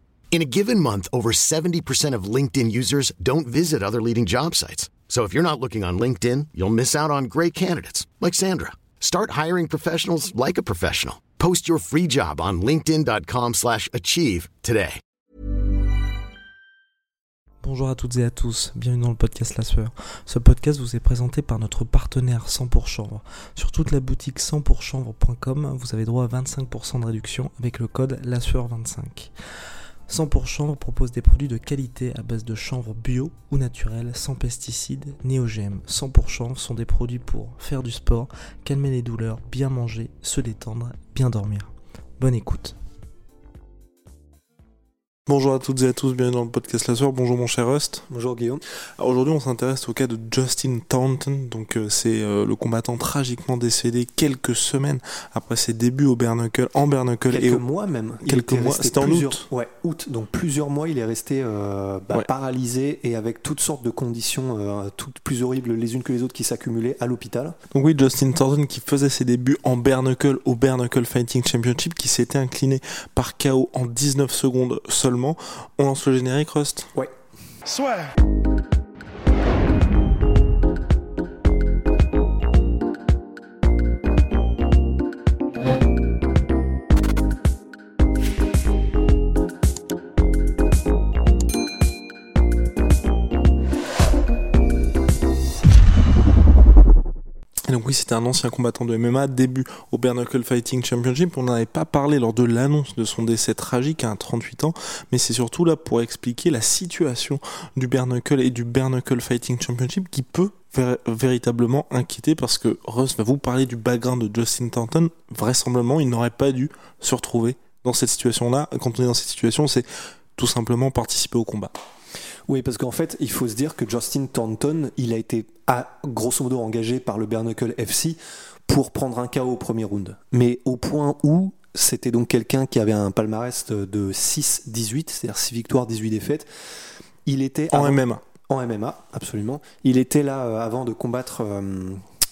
In a given month, over 70% of LinkedIn users don't visit other leading job sites. So if you're not looking on LinkedIn, you'll miss out on great candidates like Sandra. Start hiring professionals like a professional. Post your free job on linkedin.com/achieve today. Bonjour à toutes et à tous, bienvenue dans le podcast La Sueur. Ce podcast vous est présenté par notre partenaire 100 pour chanvre. Sur toute la boutique 100pourchanvre.com, vous avez droit à 25% de réduction avec le code La Sueur 25 100 pour chanvre propose des produits de qualité à base de chanvre bio ou naturel, sans pesticides ni OGM. 100 pour chanvre sont des produits pour faire du sport, calmer les douleurs, bien manger, se détendre, bien dormir. Bonne écoute. Bonjour à toutes et à tous, bienvenue dans le podcast La Soeur. Bonjour mon cher Rust. Bonjour Guillaume. Aujourd'hui on s'intéresse au cas de Justin Taunton. Donc euh, c'est euh, le combattant tragiquement décédé quelques semaines après ses débuts au Bernacle, en Bernacle quelques et au... mois même. Quelques mois, c'était en août. Ouais, août. Donc plusieurs mois, il est resté euh, bah, Ouais. paralysé et avec toutes sortes de conditions, toutes plus horribles les unes que les autres, qui s'accumulaient à l'hôpital. Donc oui, Justin Thornton qui faisait ses débuts en bare knuckle au bare knuckle fighting championship, qui s'était incliné par KO en 19 secondes seulement. On lance le générique, Rust. Ouais. Swear. Oui, c'était un ancien combattant de MMA, début au bare knuckle fighting championship. On n'en avait pas parlé lors de l'annonce de son décès tragique à 38 ans, mais c'est surtout là pour expliquer la situation du bare knuckle et du bare knuckle fighting championship qui peut véritablement inquiéter parce que Russ va vous parler du background de Justin Thornton. Vraisemblablement, il n'aurait pas dû se retrouver dans cette situation-là. Quand on est dans cette situation, c'est tout simplement participer au combat. Oui, parce qu'en fait, il faut se dire que Justin Thornton, il a été à, grosso modo engagé par le Bernacle FC pour prendre un KO au premier round. Mais au point où c'était donc quelqu'un qui avait un palmarès de- de 6-18, c'est-à-dire 6 victoires, 18 défaites. Il était En avant- MMA. En MMA, absolument. Il était là euh, avant de combattre euh,